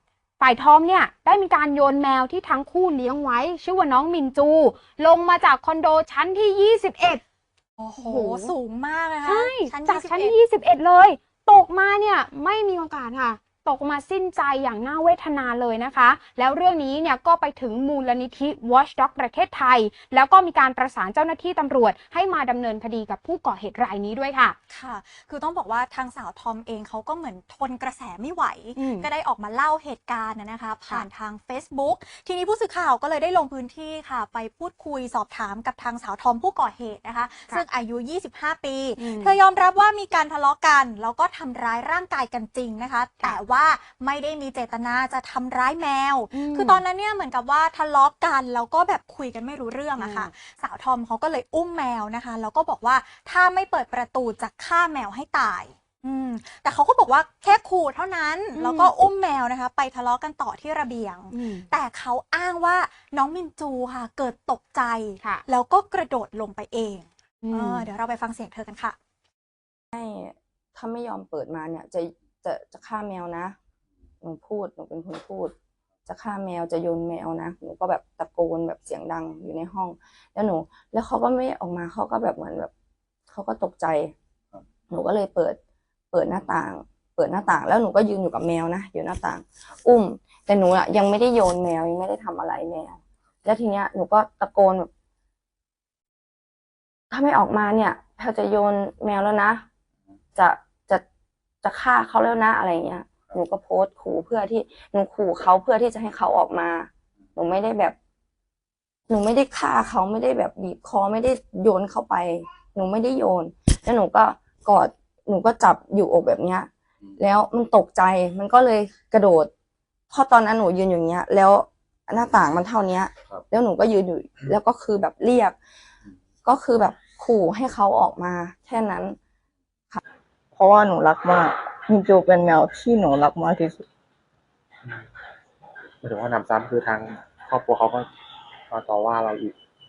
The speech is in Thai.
ฝ่ายทอมเนี่ยได้มีการโยนแมวที่ทั้งคู่เลี้ยงไว้ ชื่อว่าน้องมินจู ลงมาจากคอนโดชั้นที่ 21 โอ้โหโอ้โหสูงมากเลยค่ะใช่ชั้นจากชั้น21ที่ 21 เลย ตกมาเนี่ยไม่มีโอกาสค่ะ ตกมาสิ้นใจอย่างน่าเวทนาเลยนะคะ แล้วเรื่องนี้เนี่ยก็ไปถึงมูลนิธิ Watchdog ประเทศไทย แล้วก็มีการประสานเจ้าหน้าที่ตำรวจ ให้มาดำเนินคดีกับผู้ก่อเหตุรายนี้ด้วยค่ะ ค่ะ คือต้องบอกว่าทางสาวทอมเองเขาก็เหมือนทนกระแสไม่ไหวอืมก็ได้ออกมาเล่าเหตุการณ์นะนะคะ ผ่านทาง Facebook ทีนี้ผู้สื่อข่าวก็เลยได้ลงพื้นที่ค่ะ ไปพูดคุยสอบถามกับทางสาวทอมผู้ก่อเหตุนะคะค่ะซึ่งอายุ 25 ปีอืมเธอยอมรับว่ามีการทะเลาะกันแล้วก็ทำร้ายร่างกายกันจริงนะคะ แต่ว่าไม่ได้มีเจตนาจะทำร้ายแมวมคือตอนนั้นเนี่ยเหมือนกับว่าทะเลาะกันแล้วก็แบบคุยกันไม่รู้เรื่องอะค่ะอืมสาวทอมเขาก็เลยอุ้มแมวนะคะแล้วก็บอกว่าถ้าไม่เปิดประตูจะฆ่าแมวให้ตาย อืม แต่เขาก็บอกว่าแค่ขู่เท่านั้นอืมแล้วก็อุ้มแมวนะคะ ไปทะเลาะกันต่อที่ระเบียง อืม แต่เขาอ้างว่าน้องมินจูค่ะ เกิดตกใจ ค่ะ แล้วก็กระโดดลงไปเองอืมเออเดี๋ยวเราไปฟังเสียงเธอกันค่ะให้ถ้าไม่ยอมเปิดมาเนี่ยจะ จะจะฆ่าแมวนะ หนูพูดหนูเป็นคนพูด จะฆ่าแมวจะโยนแมวนะหนูก็แบบตะโกนแบบเสียงดังอยู่ในห้อง แล้วหนู แล้วเขาก็ไม่ออกมาเขาก็แบบเหมือนแบบเขาก็ตกใจ หนูก็เลยเปิด เปิดหน้าต่าง เปิดหน้าต่าง แล้วหนูก็ยืนอยู่กับแมวนะอยู่หน้าต่าง อุ้ม แต่หนูอะยังไม่ได้โยนแมวยังไม่ได้ทำอะไรแมวแล้วทีเนี้ยหนูก็ตะโกนแบบถ้าไม่ออกมาเนี่ยแพลจะโยนแมวแล้วนะ จะ จะจะฆ่าเขาแล้วนะอะไรเงี้ยหนูก็โพสต์ขู่เพื่อที่หนูขู่เขาเพื่อที่จะให้เขาออกมา หนูไม่ได้แบบ หนูไม่ได้ฆ่าเขาไม่ได้แบบบีบคอไม่ได้โยนเข้าไป หนูไม่ได้โยน แล้วหนูก็กอดหนูก็จับอยู่อกแบบเนี้ย แล้วมันตกใจมันก็เลยกระโดดเพราะตอนนั้นหนูยืนอยู่อย่างเงี้ย แล้วหน้าต่างมันเท่าเนี้ยครับแล้วหนูก็ยืนอยู่ แล้วก็คือแบบเรียก ก็คือแบบขู่ให้เขาออกมา แค่นั้น เพราะว่าหนูรักมากมินจูเป็นแมวที่หนูรักมากที่สุดหมายถึงว่านำซ้ำคือทางครอบครัวเขาก็มาต่อว่าเราอีก